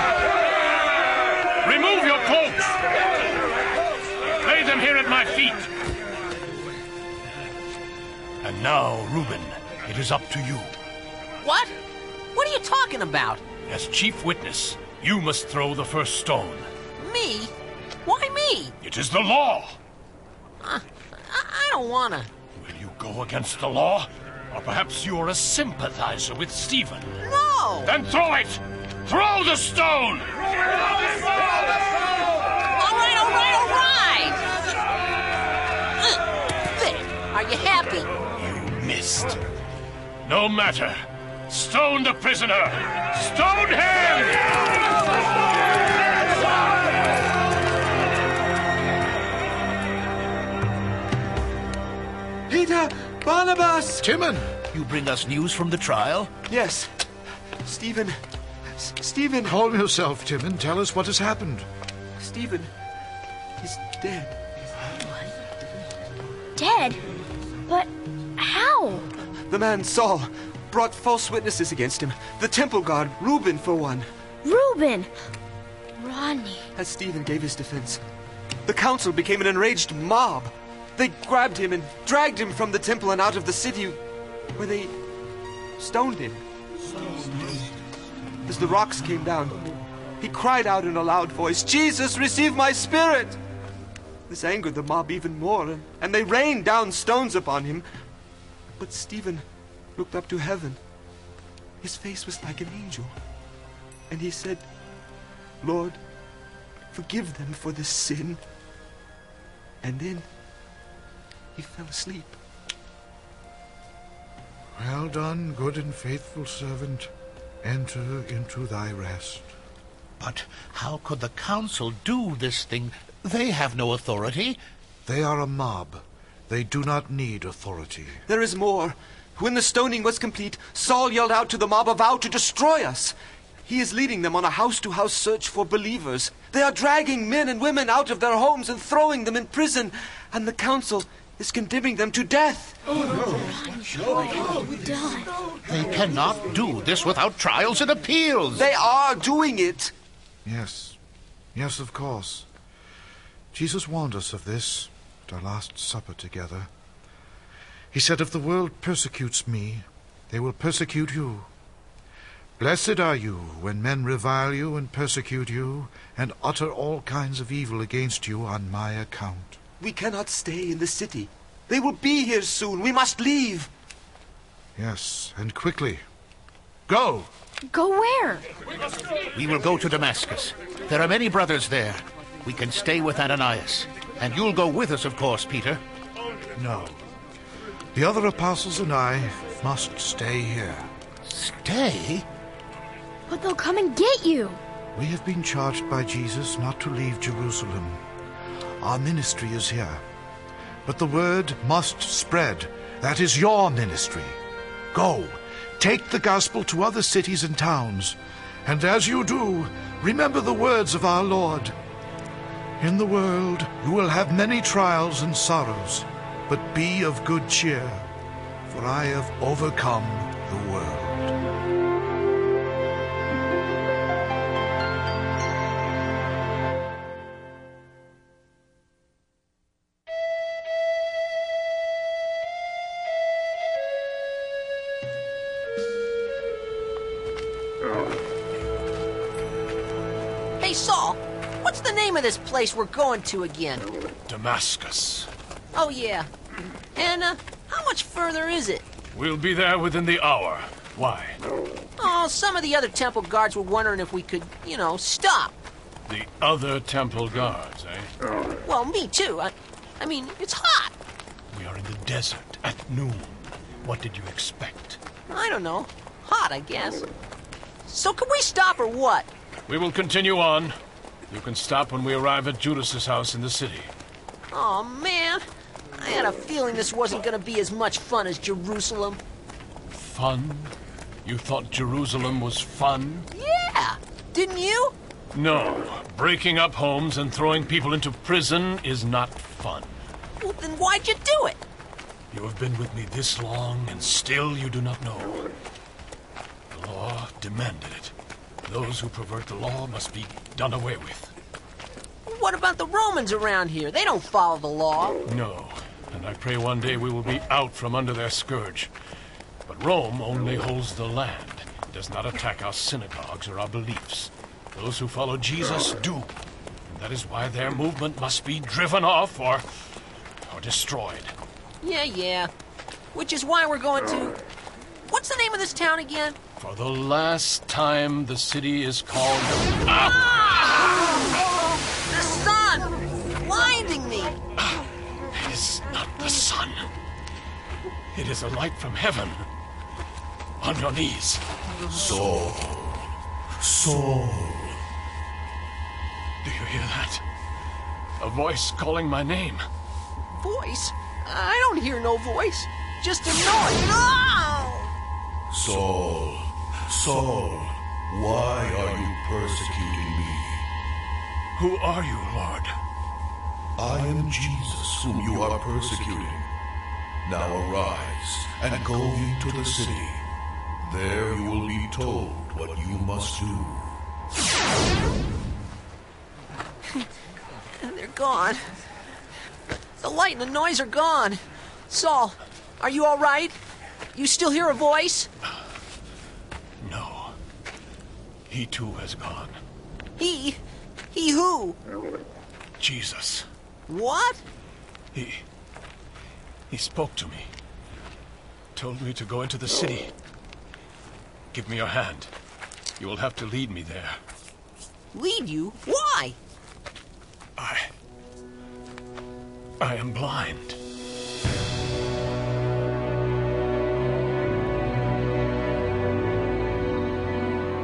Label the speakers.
Speaker 1: Oh!
Speaker 2: Remove your cloaks. Lay them here at my feet. And now, Reuben, it is up to you.
Speaker 1: What? What are you talking about?
Speaker 2: As chief witness, you must throw the first stone.
Speaker 1: Me? Why me?
Speaker 2: It is the law.
Speaker 1: I, I don't wanna.
Speaker 2: Will you go against the law? Or perhaps you are a sympathizer with Stephen.
Speaker 1: No!
Speaker 2: Then throw it! Throw the stone!
Speaker 1: All right, Uh, you happy?
Speaker 2: Missed. No matter. Stone the prisoner. Stone him!
Speaker 3: Peter! Barnabas! Timon! You bring us news from the trial?
Speaker 4: Yes. Stephen. Stephen. Calm yourself, Timon. Tell us what has happened.
Speaker 5: Stephen is dead.
Speaker 6: Dead? But how?
Speaker 5: The man Saul brought false witnesses against him. The temple guard, Reuben, for one.
Speaker 6: Reuben! Ronnie.
Speaker 5: As Stephen gave his defense, the council became an enraged mob. They grabbed him and dragged him from the temple and out of the city, where they stoned him. As the rocks came down, he cried out in a loud voice, Jesus, receive my spirit! This angered the mob even more, and, and they rained down stones upon him. But Stephen looked up to heaven. His face was like an angel. And he said, Lord, forgive them for this sin. And then he fell asleep.
Speaker 4: Well done, good and faithful servant. Enter into thy rest.
Speaker 3: But how could the council do this thing? They have no authority.
Speaker 4: They are a mob. They do not need authority.
Speaker 5: There is more. When the stoning was complete, Saul yelled out to the mob, a vow to destroy us. He is leading them on a house to house search for believers. They are dragging men and women out of their homes and throwing them in prison, and the council is condemning them to death.
Speaker 1: Oh,
Speaker 3: They cannot do this without trials and appeals.
Speaker 5: They are doing it.
Speaker 4: Yes. Yes, of course. Jesus warned us of this at our Last Supper together. He said, If the world persecutes me, they will persecute you. Blessed are you when men revile you and persecute you and utter all kinds of evil against you on my account.
Speaker 5: We cannot stay in the city. They will be here soon. We must leave.
Speaker 4: Yes, and quickly. Go!
Speaker 6: Go where?
Speaker 3: We will go to Damascus. There are many brothers there. We can stay with Ananias. And you'll go with us, of course, Peter.
Speaker 4: No. The other apostles and I must stay here.
Speaker 3: Stay?
Speaker 6: But they'll come and get you.
Speaker 4: We have been charged by Jesus not to leave Jerusalem. Our ministry is here. But the word must spread. That is your ministry. Go, take the gospel to other cities and towns. And as you do, remember the words of our Lord. In the world you will have many trials and sorrows, but be of good cheer, for I have overcome the world.
Speaker 1: Hey, Saul, what's the name of this place we're going to again?
Speaker 2: Damascus.
Speaker 1: Oh, yeah. And, uh, how much further is it?
Speaker 2: We'll be there within the hour. Why?
Speaker 1: Oh, some of the other temple guards were wondering if we could, you know, stop.
Speaker 2: The other temple guards, eh?
Speaker 1: Well, me too. I, I mean, it's hot.
Speaker 2: We are in the desert at noon. What did you expect?
Speaker 1: I don't know. Hot, I guess. So, can we stop or what?
Speaker 2: We will continue on. You can stop when we arrive at Judas's house in the city.
Speaker 1: Oh, man. I had a feeling this wasn't going to be as much fun as Jerusalem.
Speaker 2: Fun? You thought Jerusalem was fun?
Speaker 1: Yeah! Didn't you?
Speaker 2: No. Breaking up homes and throwing people into prison is not fun.
Speaker 1: Well, then why'd you do it?
Speaker 2: You have been with me this long, and still you do not know. The law demanded it. Those who pervert the law must be done away with.
Speaker 1: What about the Romans around here? They don't follow the law.
Speaker 2: No, and I pray one day we will be out from under their scourge. But Rome only holds the land, It does not attack our synagogues or our beliefs. Those who follow Jesus do. And that is why their movement must be driven off or, or destroyed.
Speaker 1: Yeah, yeah. Which is why we're going to. What's the name of this town again?
Speaker 2: For the last time, the city is called.
Speaker 1: Ah! The sun! Blinding me!
Speaker 2: It is not the sun. It is a light from heaven. On your knees.
Speaker 3: Soul.
Speaker 2: Soul. Do you hear that? A voice calling my name.
Speaker 1: Voice? I don't hear no voice. Just a noise. Ah! No!
Speaker 7: Saul, Saul, why are you persecuting me?
Speaker 2: Who are you, Lord?
Speaker 7: I am Jesus whom you are persecuting. Now arise and go into the city. There you will be told what you must do.
Speaker 1: And they're gone. The light and the noise are gone. Saul, are you all right? You still hear a voice?
Speaker 2: No. He too has gone.
Speaker 1: He? He who?
Speaker 2: Jesus.
Speaker 1: What?
Speaker 2: He. He spoke to me. Told me to go into the city. Give me your hand. You will have to lead me there.
Speaker 1: Lead you? Why?
Speaker 2: I. I am blind.